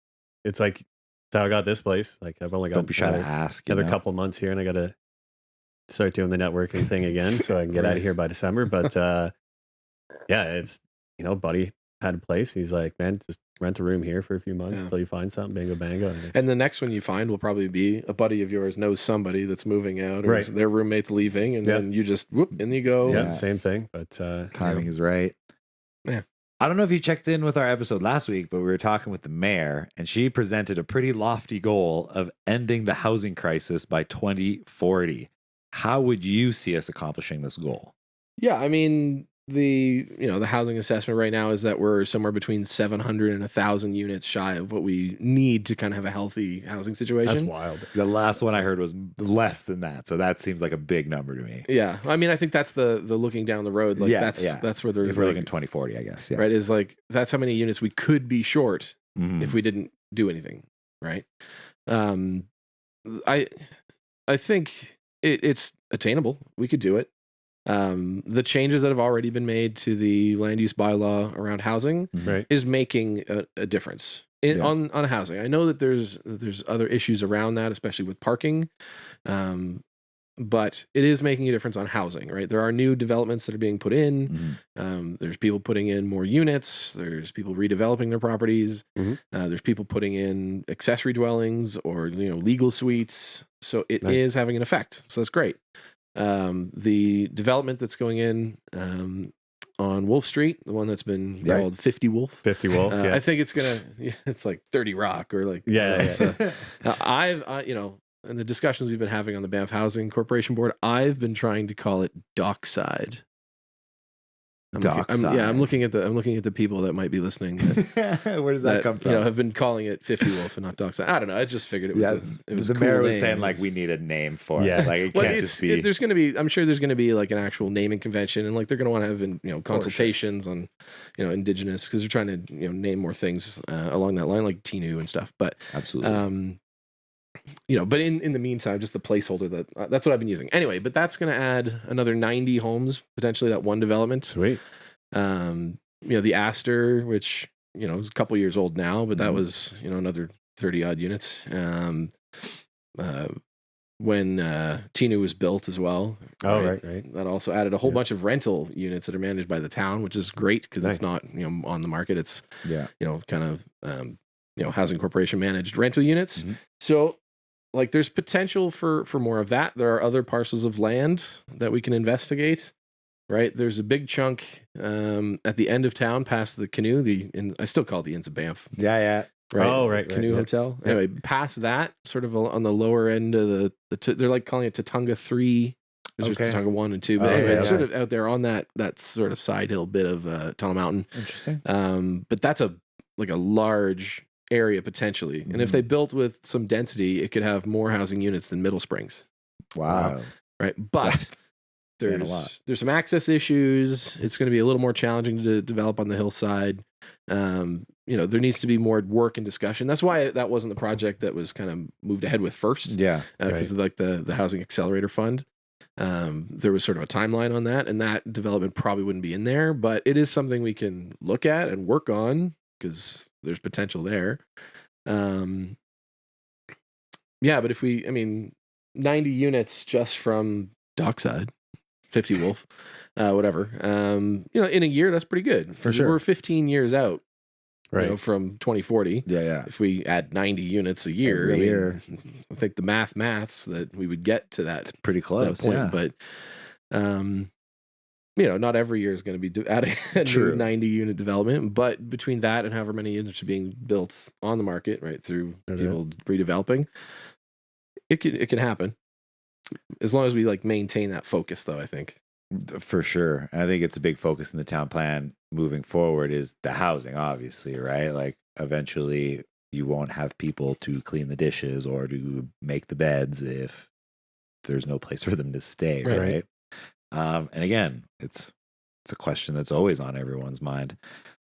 it's like it's how I got this place. Like I've only got Don't be shy to another, ask. you another know? couple months here, and I gotta start doing the networking thing again so I can get out Right. of here by December. But uh, yeah, it's you know, buddy had a place. He's like, man, just rent a room here for a few months Yeah. until you find something. Bingo, bango. And, it's- and the next one you find will probably be a buddy of yours knows somebody that's moving out, or Right. their roommate's leaving, and Yeah. then you just whoop and you go. yeah, Yeah. same thing. But uh, Timing is right. Yeah. I don't know if you checked in with our episode last week, but we were talking with the mayor, and she presented a pretty lofty goal of ending the housing crisis by 2040. How would you see us accomplishing this goal? Yeah, I mean the you know the housing assessment right now is that we're somewhere between 700 and 1000 units shy of what we need to kind of have a healthy housing situation. that's wild. The last one I heard was less than that, so that seems like a big number to me. Yeah, I mean I think that's the the looking down the road like Yeah, that's yeah. that's where they're If we're like, looking 2040, I guess. Yeah. right is like that's how many units we could be short Mhm. if we didn't do anything right um i i think it, it's attainable we could do it um the changes that have already been made to the land use bylaw around housing Mhm. Right. is making a, a difference in, Yeah. on on housing i know that there's that there's other issues around that especially with parking um but it is making a difference on housing right there are new developments that are being put in Mhm. um, there's people putting in more units. There's people redeveloping their properties. Mhm. Uh, there's people putting in accessory dwellings or you know legal suites. So it is Nice. having an effect. So that's great. Um, the development that's going in um, on Wolf Street, the one that's been Right. called Fifty Wolf. Fifty Wolf. Uh, yeah. I think it's gonna. Yeah, it's like Thirty Rock or like Yeah, Mm-hmm. yeah, it's, uh, now, I've, I, you know, in the discussions we've been having on the Banff Housing Corporation Board, I've been trying to call it dockside. I'm looking- I'm- yeah, Dockside. I'm looking at the I'm looking at the people that might be listening. That, Where does that, come from? You know, have been calling it Fifty Wolf and not Dockside. I don't know. I just figured it was. yeah, a, it was the a mayor cool was name. saying It like was- we need a name for Yeah. it. Like it Well, can't it's just be. it- there's going to be. I'm sure there's going to be like an actual naming convention, and like they're going to want to have in, you know For sure. consultations on, you know, indigenous because they're trying to you know name more things uh, along that line, like Tinu and stuff. But Absolutely. um you know but in in the meantime just the placeholder that uh, that's what i've been using anyway but that's going to add another 90 homes potentially that one development Sweet. um you know the aster which you know is a couple years old now but that Mm-hmm. Mhm. was you know another 30 odd units um uh when uh tinu was built as well Oh Right. right, right. that also added a whole Yeah. bunch of rental units that are managed by the town which is great because it's Nice. not you know on the market it's yeah. you know, kind of, um, you know, housing corporation managed rental units. Mm-hmm. Mhm. So, like, there's potential for for more of that. There are other parcels of land that we can investigate. Right there's a big chunk um, at the end of town, past the canoe. The in, I still call it the Inns of Banff. Yeah. Yeah. Right, Oh, right, right, canoe yeah. hotel. Yeah. Anyway, past that, sort of on the lower end of the, the t- they're like calling it Tatunga Three. There's Okay. just Tatunga One and Two, but Oh, anyway, yeah, it's yeah. sort of out there on that that sort of side hill bit of uh, Tunnel Mountain. Interesting. Um, but that's a like a large area potentially. And Mm-hmm. if they built with some density, it could have more housing units than Middle Springs, Wow. right? But That's saying a lot. there's there's some access issues. It's going to be a little more challenging to develop on the hillside. Um, you know, there needs to be more work and discussion. That's why that wasn't the project that was kind of moved ahead with first Yeah. because uh, of like the the housing accelerator fund. Um, there was sort of a timeline on that, and that development probably wouldn't be in there, but it is something we can look at and work on because there's potential there. Um, yeah, but if we, I mean, 90 units just from Dockside, 50 Wolf, uh, whatever. Um, you know, in a year, that's pretty good For sure. We're 15 years out, Right. you know, from 2040 Yeah. Yeah. if we add 90 units a year, Every I, mean, year. I think the math maths that we would get to that, It's pretty that close. point. yeah. But, um, you know, not every year is going to be do- adding a new True. 90 unit development, but between that and however many units are being built on the market, right, through Okay. people redeveloping, it can, it can happen. As long as we like maintain that focus, though, I think. for sure and i think it's a big focus in the town plan moving forward is the housing obviously right like eventually you won't have people to clean the dishes or to make the beds if there's no place for them to stay Right. right, um and again it's it's a question that's always on everyone's mind